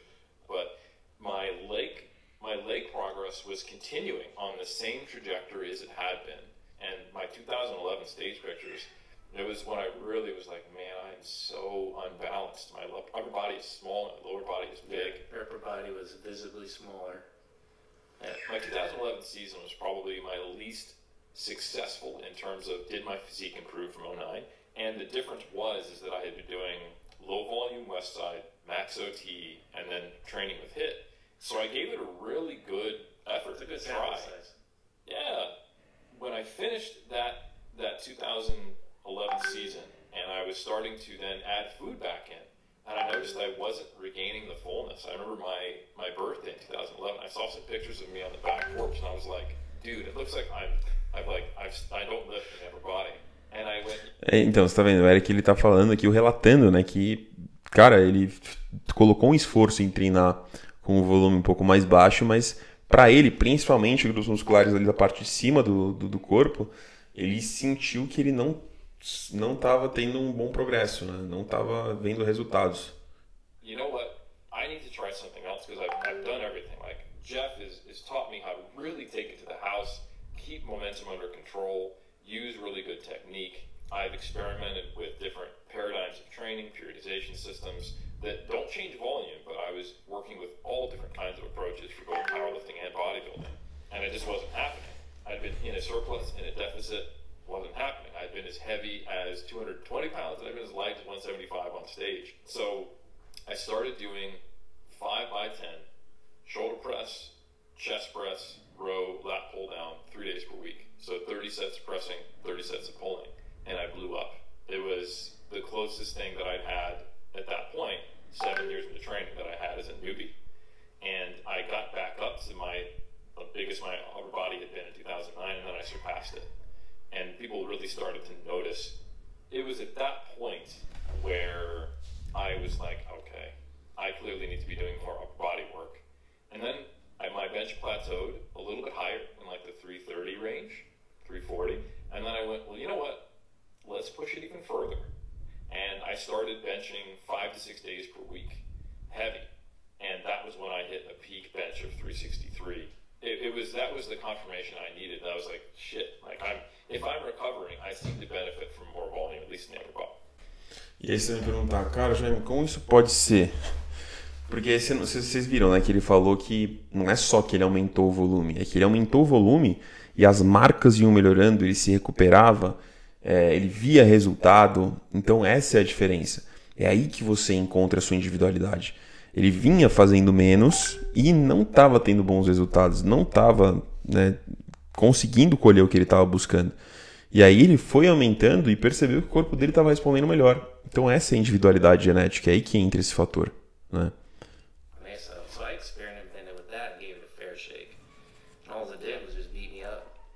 but my leg my leg progress was continuing on the same trajectory as it had been, and my 2011 stage pictures it was when I really was like, man, I'm so unbalanced. My upper body is small, my lower body is big. Your upper body was visibly smaller. Yeah. My 2011 season was probably my least successful in terms of did my physique improve from 09. And the difference was is that I had been doing low volume West Side, max OT, and then training with HIT. So I gave it a really good effort. Good try. Size. Yeah. When I finished that that 2000 11th season, and I was starting to then add food back in. And I noticed I wasn't regaining the fullness. I remember my, my birthday in 2011. I saw some pictures of me on the back porch, and I was like, dude, it looks like I'm, I've like, I've, I don't lift an upper body. And I went... É, então, você tá vendo, o Eric, ele tá falando aqui, o relatando, né, que, cara, ele colocou um esforço em treinar com um volume um pouco mais baixo, mas para ele, principalmente os musculares ali da parte de cima do, do, do corpo, ele sentiu que ele não não estava tendo um bom progresso, né? Não estava vendo resultados. You know what? I need to try something else because I've, I've done everything. Like Jeff has, has taught me how to really take it to the house, keep momentum under control, use really good technique. I've experimented with different paradigms of training, periodization systems that don't change volume, but I was working with all different kinds of approaches for both powerlifting and bodybuilding, and it just wasn't happening. I'd been in a surplus, in a deficit, wasn't happening. I'd been as heavy as 220 pounds and I'd been as light as 175 on stage. So I started doing 5 by 10 shoulder press, chest press, row, lat pull down three days per week. So 30 sets of pressing, 30 sets of pulling. And I blew up. It was the closest thing that I'd had at that point, seven years into training, that I had as a newbie. And I got back up to my uh, biggest my upper body had been in 2009, and then I surpassed it and people really started to notice. It was at that point where I was like, okay, I clearly need to be doing more upper body work. And then I, my bench plateaued a little bit higher in like the 330 range, 340. And then I went, well, you know what? Let's push it even further. And I started benching five to six days per week, heavy. And that was when I hit a peak bench of 363 it, it was that was the confirmation I needed. I was like, shit, like I'm if I'm recovering, I seem to benefit from more volume, at least in the upper body. E aí você vai me perguntar, cara, Jaime, como isso pode ser? Porque vocês viram, né, que ele falou que não é só que ele aumentou o volume, é que ele aumentou o volume e as marcas iam melhorando, ele se recuperava, é, ele via resultado. Então essa é a diferença. É aí que você encontra a sua individualidade. Ele vinha fazendo menos e não estava tendo bons resultados, não estava né, conseguindo colher o que ele estava buscando. E aí ele foi aumentando e percebeu que o corpo dele estava respondendo melhor. Então essa é a individualidade genética, é aí que entra esse fator. Né?